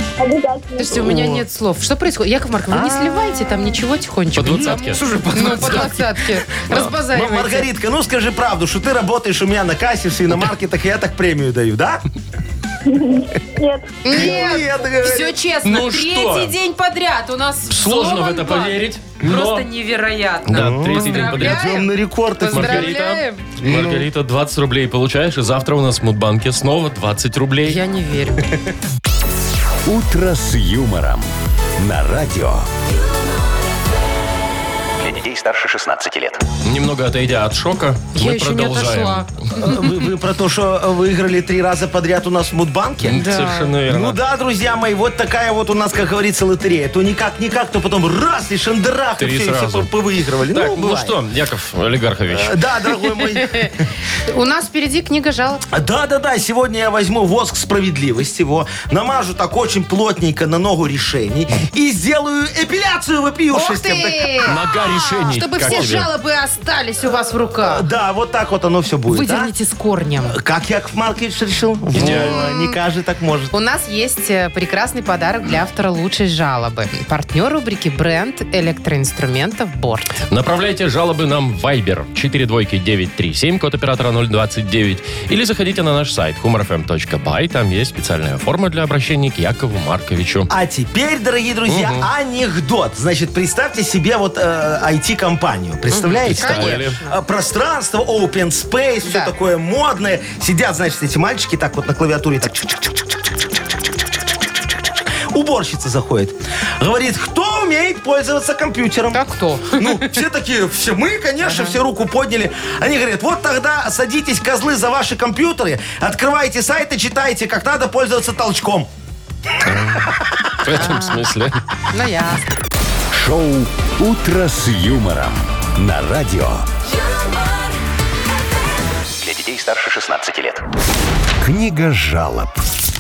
Обязательно. Подождите, у меня нет слов. Что происходит? Яков Марков, вы не сливайте там ничего тихонечко. А. По двадцатке. Ну, Слушай, по Ну, по двадцатке. М- Разбазаривайте. Маргаритка, ну скажи правду, что ты работаешь у меня на кассе в свиномаркетах, и я так премию даю, да? Нет. Нет, Нет, говорит. все честно. Ну третий что? день подряд у нас Сложно в взломан это банк. поверить. но- Просто невероятно. Да, третий день подряд. Идем на рекорд. Маргарита, Поздравляем. Маргарита, 20 рублей получаешь, и завтра у нас в Мудбанке снова 20 рублей. Я не верю. Утро с юмором на радио. Для детей старше 16 лет. Немного отойдя от шока, Я мы еще не продолжаем. отошла. А Вы, вы про то, что выиграли три раза подряд у нас в Мудбанке? М, Совершенно верно. Ну да, друзья мои, вот такая вот у нас, как говорится, лотерея. То никак-никак, то потом раз и шандарах, и Три все, и все сразу. по- повыигрывали. Так, ну, бывает. что, Яков Олигархович, Э, Да, дорогой мой. У нас впереди книга жалоб. Да-да-да, сегодня я возьму воск справедливости, его намажу так очень плотненько на ногу решений и сделаю эпиляцию Ух вопиюшестям. ты! нога решений. Чтобы как все тебе? жалобы остались у вас в руках. Да, вот так вот оно все будет. а? Выдерните с корнем. Как Яков Маркович решил? Идеально. Не каждый так может. У нас есть э, прекрасный подарок для автора лучшей жалобы. Партнер рубрики «Бренд электроинструментов Борт». Направляйте жалобы нам в Viber 42937, код оператора 029. Или заходите на наш сайт humorfm.by. Там есть специальная форма для обращения к Якову Марковичу. А теперь, дорогие друзья, анекдот. Значит, представьте себе вот э, IT-компанию. Представляете? Мгм. такое? Конечно. Э, Пространство, open space, все Да. такое модное. Сидят, значит, эти мальчики так вот на клавиатуре. Так. Уборщица заходит. Говорит, кто умеет пользоваться компьютером? А кто? Ну, все такие, все мы, конечно, все руку подняли. Они говорят, вот тогда садитесь, козлы, за ваши компьютеры, открывайте сайты, читайте, как надо пользоваться толчком. В этом смысле. Ну, я. Шоу «Утро с юмором» на радио. Для детей старше 16 лет. Книга жалоб.